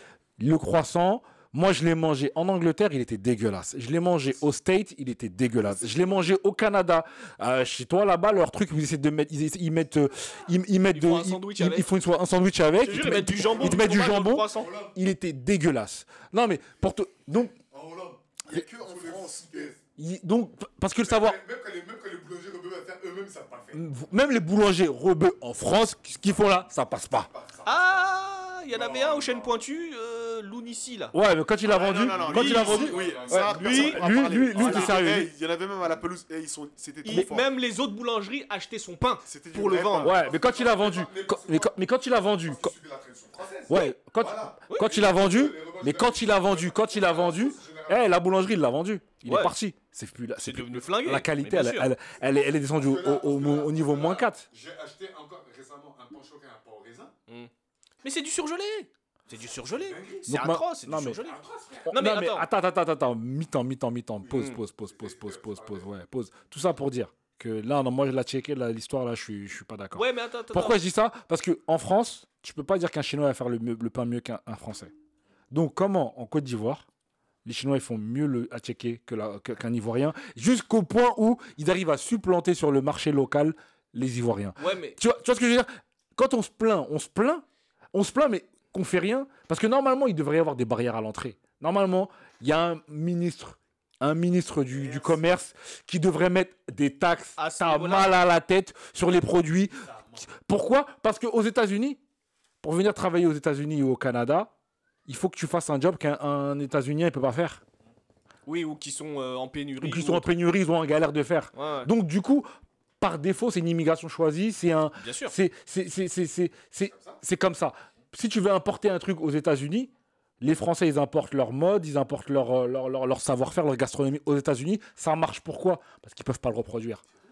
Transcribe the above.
le croissant moi je l'ai mangé en Angleterre il était dégueulasse je l'ai mangé au State il était dégueulasse je l'ai mangé au Canada Euh, chez toi là-bas leur truc ils essaient de mettre ils, ils mettent euh, ils, ils mettent Ils de font un ils- sandwich ils- avec. ils font une- un sandwich avec ils jure, te mettent du jambon. ils te mettent du jambon il était dégueulasse non mais pour te donc En Hollande. Il y a que en France. donc parce que le savoir Même quand les, même quand les boulangers rebeux faire eux-mêmes, ça pas même les boulangers rebeux en France ce qu'ils font là ça passe pas Ah, il y en avait un aux chaînes pointues. euh, Lounici là. Ouais, mais quand il a Ah, vendu, non, non, non, quand lui, il a vendu, oui, ouais, ça, lui, va lui, lui, lui, Voilà. t'es sérieux. Eh, Il y en avait même à la pelouse. et ils sont, c'était trop Il- fort. même les autres boulangeries achetaient son pain pour le vendre. Ouais, mais quand il a vendu, mais, quand, mais quand il a vendu, ouais, quand, quand il a vendu, mais quand il a vendu, quand il a vendu, eh, la boulangerie, il l'a vendu. Il Ouais. est parti. C'est plus là. C'est C'est plus- devenu flingué. la qualité, elle, elle, elle, est, elle est descendue au, au, au- au niveau moins 4. J'ai acheté encore récemment un pain choqué, un pain au raisin. Mais c'est du surgelé. C'est du surgelé. C'est Donc, ma- atroce, c'est non, du mais- surgelé. Non, Non, mais mais attends. attends, attends, attends, mi-temps, mi-temps, mi-temps, pause, Mm. pause, pause, pause, pause, pause, pause, pause, ouais, pause. Tout ça pour dire que là, non, moi, je l'ai checké, l'histoire, là, je suis, je suis pas d'accord. Ouais, mais attends, attends. Pourquoi je dis ça? Parce que en France, tu peux pas dire qu'un Chinois va faire le, mieux- le pain mieux qu'un un Français. Donc, comment en Côte d'Ivoire, les Chinois ils font mieux le, à checker que la- que- qu'un Ivoirien, jusqu'au point où ils arrivent à supplanter sur le marché local les Ivoiriens. Ouais, mais Tu vois, tu vois ce que je veux dire? Quand on se plaint, on se plaint, on se plaint, mais qu'on fait rien, parce que normalement, il devrait y avoir des barrières à l'entrée. Normalement, il y a un ministre, un ministre du, du commerce qui devrait mettre des taxes. À T'as mal à la tête sur les produits. Pourquoi? Parce qu'aux États-Unis, pour venir travailler aux États-Unis ou au Canada, il faut que tu fasses un job qu'un un États-Unien ne peut pas faire. oui, ou qui sont euh, en pénurie. Ou ou sont en pénurie, ils ont en galère de faire. Ouais, ouais, Donc, du coup, par défaut, c'est une immigration choisie, c'est un, bien sûr. c'est comme ça. Si tu veux importer un truc aux États-Unis, les Français, ils importent leur mode, ils importent leur, euh, leur, leur, leur savoir-faire, leur gastronomie aux États-Unis. Ça marche pourquoi? Parce qu'ils peuvent pas le reproduire.